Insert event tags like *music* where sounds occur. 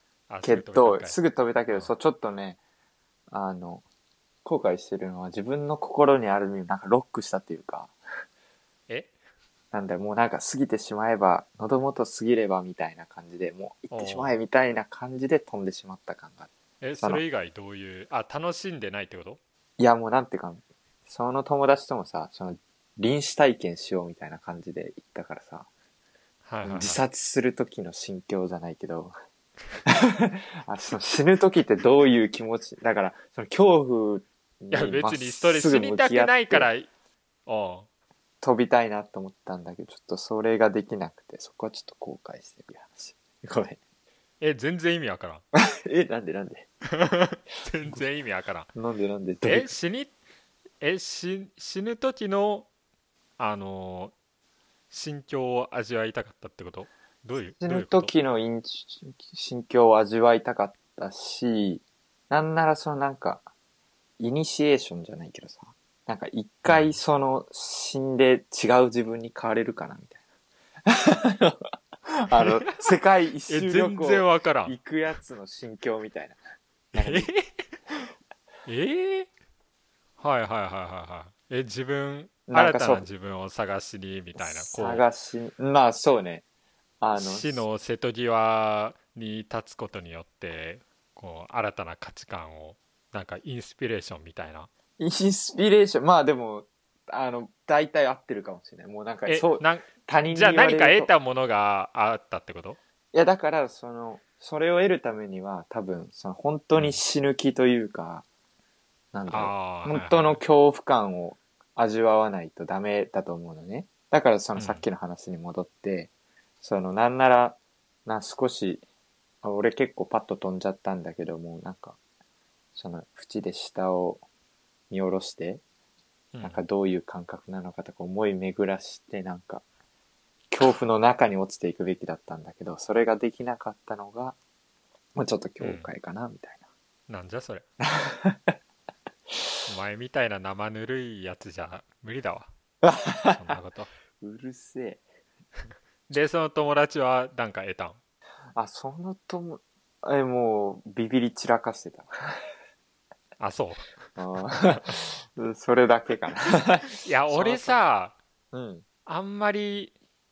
あけすぐ飛べどたんかいすぐ飛べたけうどんそうちょっとねあの後悔してるのは自分の心にある意味なんかロックしたっていうかえなんだよもうなんか過ぎてしまえば喉元過ぎればみたいな感じでもう行ってしまえみたいな感じで飛んでしまった感があってえそれ以外どういうあ楽しんでないってこといやもうなんていうかその友達ともさその臨死体験しようみたいな感じで行ったからはさいはい、はい、自殺する時の心境じゃないけど *laughs* あその死ぬ時ってどういう気持ちだからその恐怖にいやまっ別にそれす死ぐに向たくき合ってないからお飛びたいなと思ったんだけどちょっとそれができなくてそこはちょっと後悔してる話ごめんえ全然意味わからん *laughs* えなんでなんで全然意味わからんなんでなんでどうえ死にえ死死ぬ時のあのー心境を味わいたかったってことどういうど死ういぬうこと時のイン心境を味わいたかったしなんならそのなんかイニシエーションじゃないけどさなんか一回その死んで違う自分に変われるかなみ *laughs* たいなあの世界一え周旅全行然わからん行くやつの心境みたいなえーえーはいはいはいはいはいえ自分なん新かたそうな自分を探しにみたいなこう探しまあそうねあの死の瀬戸際に立つことによってこう新たな価値観をなんかインスピレーションみたいなインスピレーションまあでもあの大体合ってるかもしれないもうなんかえそうなん他人にじゃあ言わ何れるとか得たものがあったってこといやだからそのそれを得るためには多分その本当に死ぬ気というか、なんだろあうあ本当の恐怖感を味わわないとダメだと思うのねだからそのうんさっきの話に戻って、そのなんならな少しあ俺結構パッと飛んじゃったんだけどもなんかその縁で下を見下ろしてなんかどういう感覚なのかとか思い巡らしてなんか恐怖の中に落ちていくべきだったんだけどそれができなかったのが *laughs* もうちょっと境界かなみたいなんじゃそれお前みたいな生ぬるいやつじゃ無理だ *laughs* わそんなことうるせえでその友達はなんか得たんあそのともえもうビビり散らかしてたあそうあ *laughs* ーそれだけかいやそうそう俺さなうんあんまり、